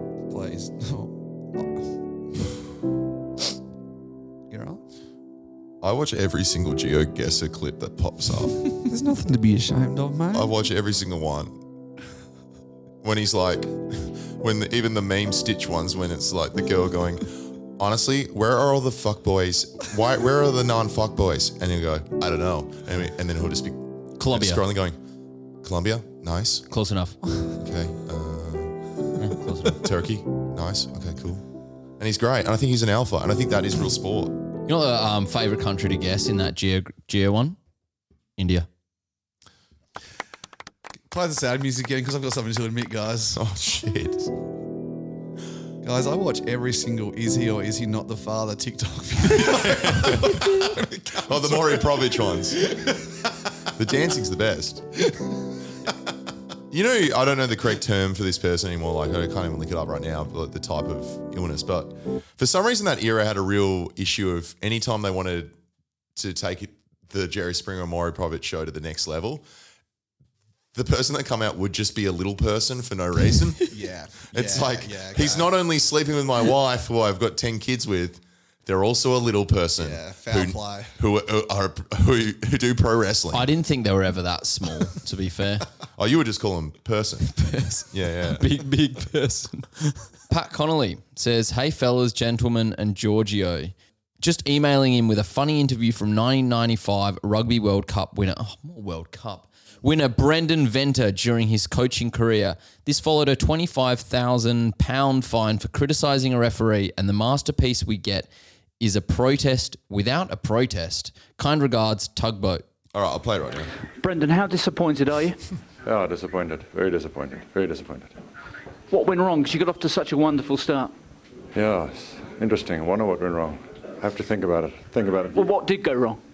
Please. You're right. I watch every single GeoGuessr clip that pops up. There's nothing to be ashamed of, mate. I watch every single one. When he's like, when the, even the meme Stitch ones, when it's like the girl going, honestly, where are all the fuck boys? Why, where are the non fuck boys? And he'll go, I don't know. And, we- and then he'll just be Colombia. scrolling, going, Colombia, nice, close enough. Okay, uh, Turkey, nice, okay, cool. And he's great, and I think he's an alpha, and I think that is real sport. You know the um, favorite country to guess in that geo geo one? India. Play the sad music again because I've got something to admit, guys. Oh, shit. Guys, I watch every single is he or is he not the father TikTok video. Oh, the Maury Provich ones. The dancing's the best. You know, I don't know the correct term for this person anymore. Like, I can't even look it up right now, but the type of illness. But for some reason, that era had a real issue of anytime they wanted to take it, the Jerry Springer or Maury Provich show to the next level, the person that come out would just be a little person for no reason. yeah. It's yeah, like yeah, he's not only sleeping with my wife, who I've got ten kids with. They're also a little person foul who, play. who are, are who, who do pro wrestling. I didn't think they were ever that small, to be fair. Oh, you would just call him person. Yeah, yeah. big, big person. Pat Connolly says, Hey, fellas, gentlemen, and Giorgio. Just emailing him with a funny interview from 1995 Rugby World Cup winner. Oh, more World Cup. Winner Brendan Venter during his coaching career. This followed a £25,000 fine for criticising a referee, and the masterpiece we get is a protest without a protest. Kind regards, Tugboat. All right, I'll play it right now. Brendan, how disappointed are you? Oh, disappointed. Very disappointed. Very disappointed. What went wrong? Because you got off to such a wonderful start. Yeah, it's interesting. I wonder what went wrong. I have to think about it. Think about it. Well, what did go wrong?